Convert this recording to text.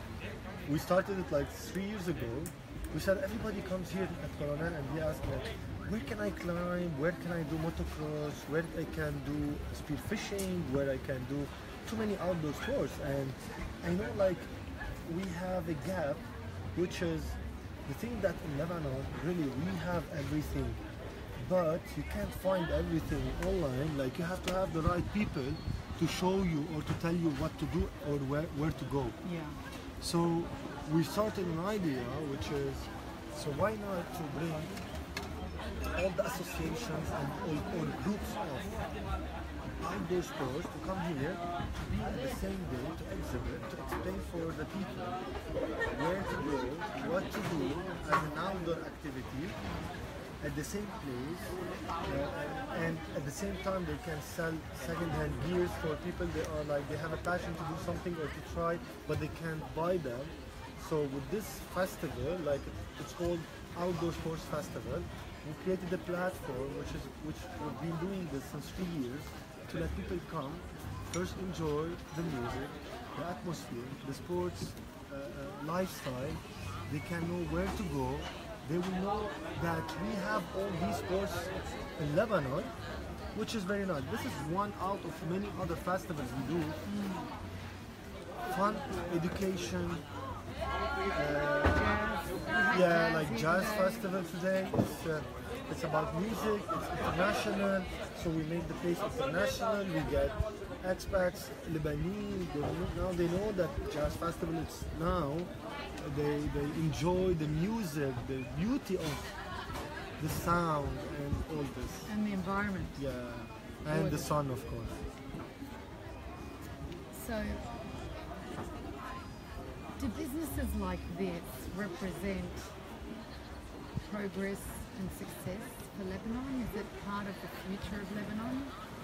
we started it like three years ago. We said everybody comes here at Colonel and they ask me, where can I climb? Where can I do motocross? Where I can do speed fishing? Where I can do too many outdoor sports? And I know like we have a gap, which is the thing that in Lebanon really we have everything but you can't find everything online. Like you have to have the right people to show you or to tell you what to do or where, where to go. yeah? So we started an idea which is so why not to bring all the associations and all, all groups of outdoor sports to come here to be at the same day to exhibit, to explain for the people where to go, what to do as an outdoor activity at the same place uh, and at the same time they can sell second-hand gears for people. They are like they have a passion to do something or to try but they can't buy them. So with this festival like it's called outdoor sports festival we created a platform which is which we've been doing this since three years to let people come first enjoy the music the atmosphere the sports uh, uh, lifestyle they can know where to go they will know that we have all these sports in Lebanon, which is very nice. This is one out of many other festivals we do. Fun, education, uh, Jazz. You have yeah, like jazz festival today. It's uh, it's about music. It's international, so we make the place international. We get expats, Lebanese. They know- now they know that jazz festival is now. They they enjoy the music, the beauty of the sound and all this. And the environment. Yeah, and the sun, of course. So, do businesses like this represent progress and success for Lebanon? Is it part of the future of Lebanon?